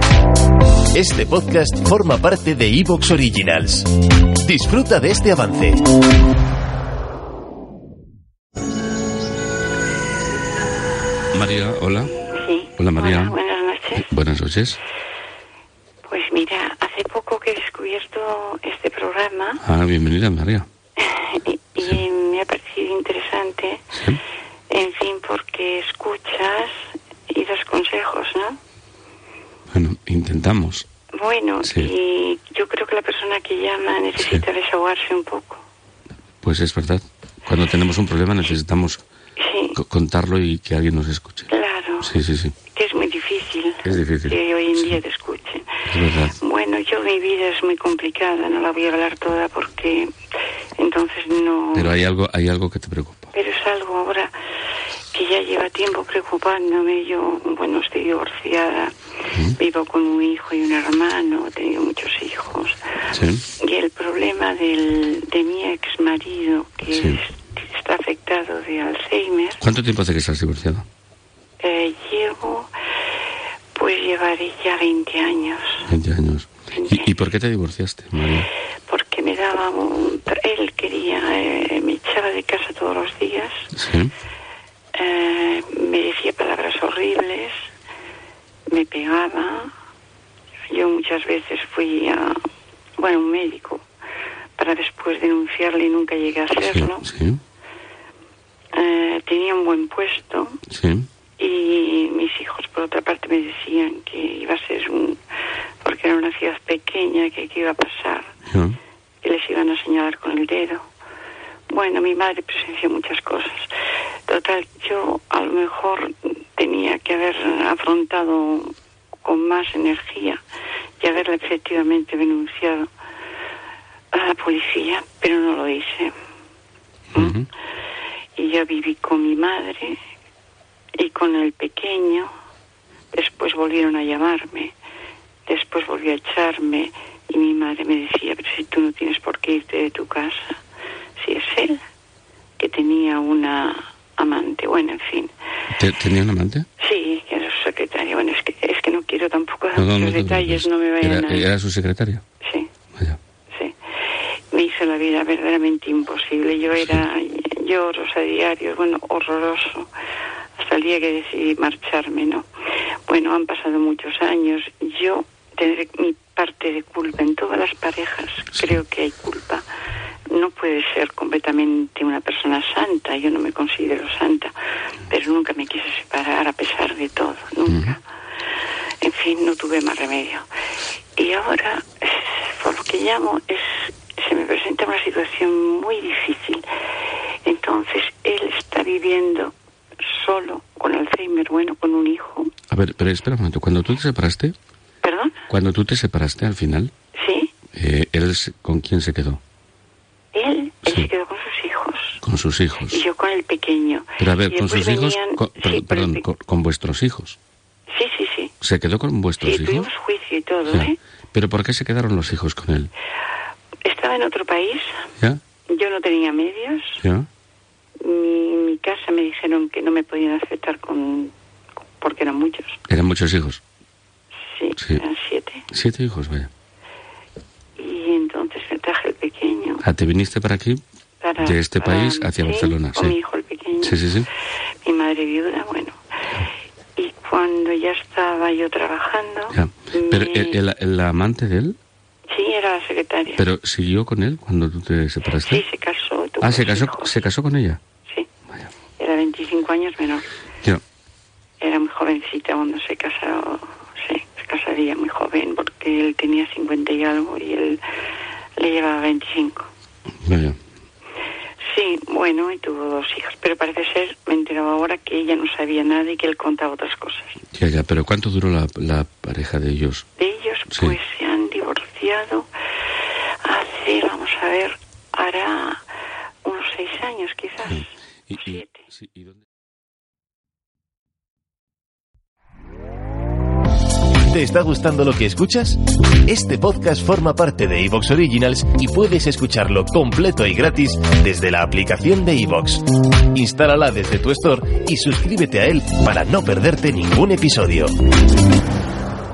Este podcast forma parte de Evox Originals. Disfruta de este avance. María, hola. Sí. Hola, María. Hola, buenas noches. Buenas noches. Pues mira, hace poco que he descubierto este programa Ah, bienvenida, María. y, y me ha parecido interesante, Sí. en fin, porque escuchas y das consejos, ¿no? Bueno, intentamos. Bueno, Sí. y yo creo que la persona que llama necesita desahogarse un poco. Pues es verdad. Cuando tenemos un problema necesitamos Sí, co- contarlo y que alguien nos escuche. claro, Sí, sí, sí. que es muy difícil, Es difícil, que hoy en sí. día te escuchen. Es verdad. Bueno, yo mi vida es muy complicada, no la voy a hablar toda porque entonces no... Pero hay algo, hay algo que te preocupa. Pero es algo ahora que ya lleva tiempo preocupándome. Yo, bueno, estoy divorciada, vivo con un hijo y un hermano, he tenido muchos hijos. Sí. Y el problema del, de mi ex marido, que, Sí. es- que está afectado de Alzheimer, ¿Cuánto tiempo hace que estás divorciada? eh, llevo, pues llevaré ya 20 años, 20 años. ¿Y, y por qué te divorciaste, María? porque me daba un... tra- Él quería, eh, me echaba de casa todos los días. Sí. Eh, me decía palabras horribles, me pegaba. Yo muchas veces fui a, bueno, un médico para después denunciarle y nunca llegué a Sí. hacerlo. Sí. Eh, tenía un buen puesto Sí. y mis hijos por otra parte me decían que iba a ser un, porque era una ciudad pequeña, que qué iba a pasar, Ya. que les iban a señalar con el dedo. Bueno, mi madre presenció muchas cosas. Total, yo a lo mejor tenía que haber afrontado con más energía y haberla efectivamente denunciado a la policía, pero no lo hice. Ujú. Y ya viví con mi madre y con el pequeño. Después volvieron a llamarme, después volvió a echarme y mi madre me decía, pero si tú no tienes por qué irte de tu casa, si es él que tenía una amante, bueno, en fin. ¿Te- ¿Tenía un amante? Sí, que era su secretaria, bueno, es que, es que no quiero tampoco dar no muchos te detalles, preocupes. no me vayan Era, a... era su secretaria. Sí, Vaya. sí. Me hizo la vida verdaderamente imposible. Yo era, yo a diario, bueno, horroroso, hasta el día que decidí marcharme, ¿no? Bueno, han pasado muchos años. Yo tendré mi parte de culpa. En todas las parejas creo que hay culpa. No puede ser completamente una persona santa, yo no me considero santa, pero nunca me quise separar a pesar de todo, nunca en fin, no tuve más remedio. Y ahora, por lo que llamo, es, se me presenta una situación muy difícil. Entonces, él está viviendo solo con Alzheimer, bueno, con un hijo. A ver, pero espera un momento. Cuando tú te separaste, ¿Perdón? Cuando tú te separaste al final, ¿Sí? eh, él se- con quién se quedó? Él, él Sí. se quedó con sus hijos. Con sus hijos. Y yo con el pequeño. Pero a ver, Y con después sus hijos, venían- con- sí, per- por el perdón, pe- con, con vuestros hijos. Sí, sí, sí. ¿Se quedó con vuestros Sí, hijos? tuvimos juicio y todo, Ya. ¿eh? Pero ¿por qué se quedaron los hijos con él? Estaba en otro país, ¿Ya? yo no tenía medios. ¿Ya? mi, mi casa me dijeron que no me podían aceptar con porque eran muchos Eran muchos hijos. sí, Sí. eran siete Siete hijos, vaya. y entonces me traje el pequeño Ah, te viniste para aquí. para, de este para- país hacia sí, Barcelona, con sí. mi hijo el pequeño Sí, sí, sí. mi madre viuda bueno y cuando ya estaba yo trabajando Ya. Pero me- el, el- el amante de él, sí era la secretaria pero siguió con él cuando tú te separaste. sí se casó tuvo ah, se dos casó, hijos. se casó con ella. sí Vaya. era 25 años menor Ya. era muy jovencita cuando se casó, sí, se casaría muy joven porque él tenía 50 y algo y él le llevaba 25. Vaya. Sí, Bueno, y tuvo dos hijas, pero parece ser, me enteraba ahora, que ella no sabía nada y que él contaba otras cosas. Ya, ya, pero ¿cuánto duró la, la pareja de ellos? De ellos, Sí. pues se han divorciado hace, vamos a ver, hará unos seis años quizás, Y- o y- siete. sí, ¿y dónde? ¿Te está gustando lo que escuchas? Este podcast forma parte de Evox Originals y puedes escucharlo completo y gratis desde la aplicación de Evox. Instálala desde tu store y suscríbete a él para no perderte ningún episodio.